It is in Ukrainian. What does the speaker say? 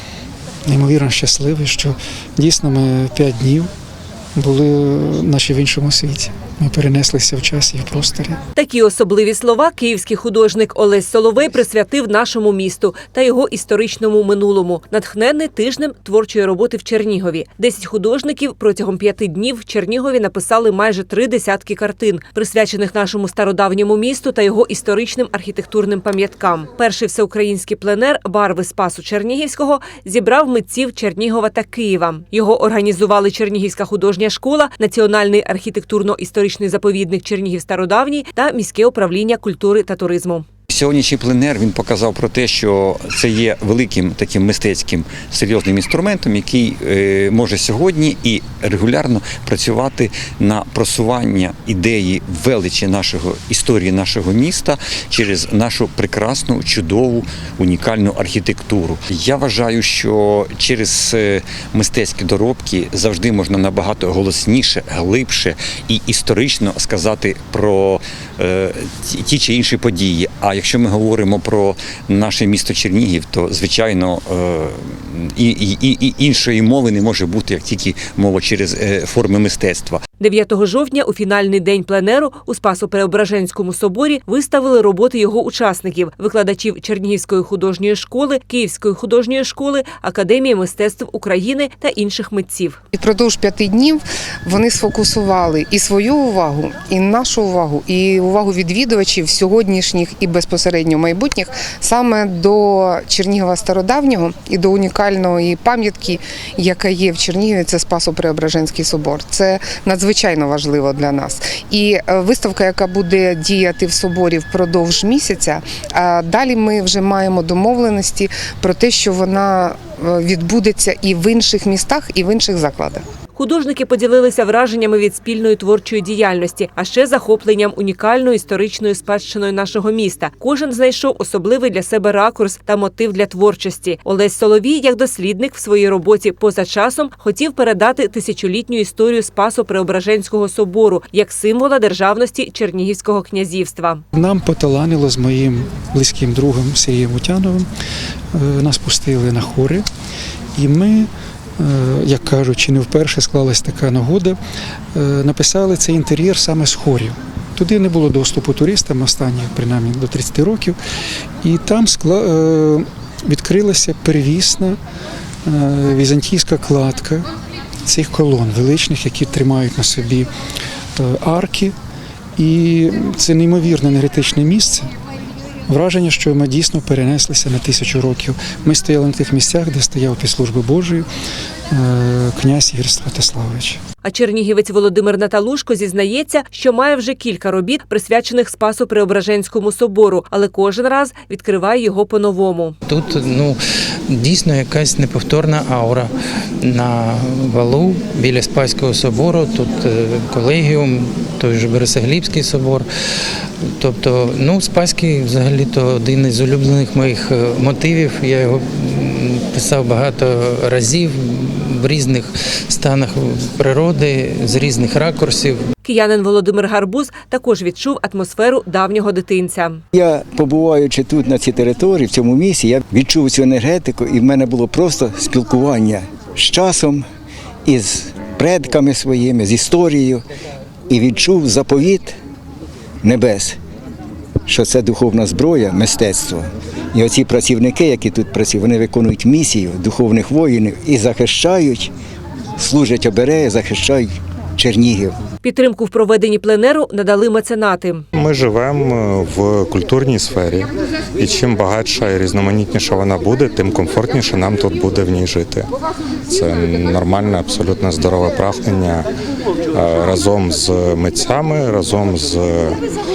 неймовірно щасливий, що дійсно ми п'ять днів були наче в іншому світі. Ми перенеслися в часі і в просторі. Такі особливі слова київський художник Олесь Соловей присвятив нашому місту та його історичному минулому, натхнений тижнем творчої роботи в Чернігові. Десять художників протягом п'яти днів в Чернігові написали майже три десятки картин, присвячених нашому стародавньому місту та його історичним архітектурним пам'яткам. Перший всеукраїнський пленер барви Спасу Чернігівського зібрав митців Чернігова та Києва. Його організували Чернігівська художня школа, Національний архітектурно-історичний заповідник Чернігів Стародавній та міське управління культури та туризму. Сьогоднішній пленер він показав про те, що це є великим таким мистецьким серйозним інструментом, який е, може сьогодні і регулярно працювати на просування ідеї величі нашого історії нашого міста через нашу прекрасну, чудову, унікальну архітектуру. Я вважаю, що через е, мистецькі доробки завжди можна набагато голосніше, глибше і історично сказати про е, ті- ті чи інші події. А якщо ми говоримо про наше місто Чернігів, то звичайно е, і, і, і, і іншої мови не може бути, як тільки мова через е, форми мистецтва. 9 жовтня у фінальний день пленеру у Спасо-Преображенському соборі виставили роботи його учасників, викладачів Чернігівської художньої школи, Київської художньої школи, Академії мистецтв України та інших митців. І Впродовж п'яти днів вони сфокусували і свою увагу, і нашу увагу, і увагу відвідувачів сьогоднішніх і безпосередньо майбутніх саме до Чернігова стародавнього і до унікальної пам'ятки, яка є в Чернігові. Це Спасо-Преображенський собор. Це надзвичайно важливо для нас. І е, виставка, яка буде діяти в соборі впродовж місяця. Далі ми вже маємо домовленості про те, що вона е, відбудеться і в інших містах, і в інших закладах. Художники поділилися враженнями від спільної творчої діяльності, а ще захопленням унікальною історичною спадщиною нашого міста. Кожен знайшов особливий для себе ракурс та мотив для творчості. Олесь Соловій, як дослідник в своїй роботі поза часом, хотів передати тисячолітню історію Спасо Преображенського собору як символа державності Чернігівського князівства. Нам поталанило з моїм близьким другом Сергієм Утяновим. Е, Нас пустили на хори, і ми, як кажуть, чи не вперше склалась така нагода, е, написали цей інтер'єр саме з хорів. Туди не було доступу туристам останні, принаймні до 30 років. І там е, відкрилася первісна е, візантійська кладка цих колон величних, які тримають на собі е, арки. І це неймовірне енергетичне місце. Враження, що ми дійсно перенеслися на тисячу років. Ми стояли на тих місцях, де стояв під служби Божої е, князь Ігор Святославович. А чернігівець Володимир Наталушко зізнається, що має вже кілька робіт, присвячених Спасу Преображенському собору, але кожен раз відкриває його по-новому. Тут ну дійсно якась неповторна аура на валу біля Спаського собору. Тут е, колегіум, той же Бересаглібський собор. Тобто, ну, Спаський взагалі то один із улюблених моїх е, мотивів. Я його писав багато разів в різних станах природи, з різних ракурсів. Киянин Володимир Гарбуз також відчув атмосферу давнього дитинця. Я побуваючи тут на цій території, в цьому місці, я відчув цю енергетику, і в мене було просто спілкування з часом, із предками своїми, з історією, і відчув заповіт небес, що це духовна зброя, мистецтво. І оці працівники, які тут працюють, вони виконують місію духовних воїнів і захищають, служать обереги, захищають Чернігів. Підтримку в проведенні пленеру надали меценати. Ми живемо в культурній сфері, і чим багатша і різноманітніша вона буде, тим комфортніше нам тут буде в ній жити. Це нормальне, абсолютно здорове прагнення е, разом з митцями, разом з е,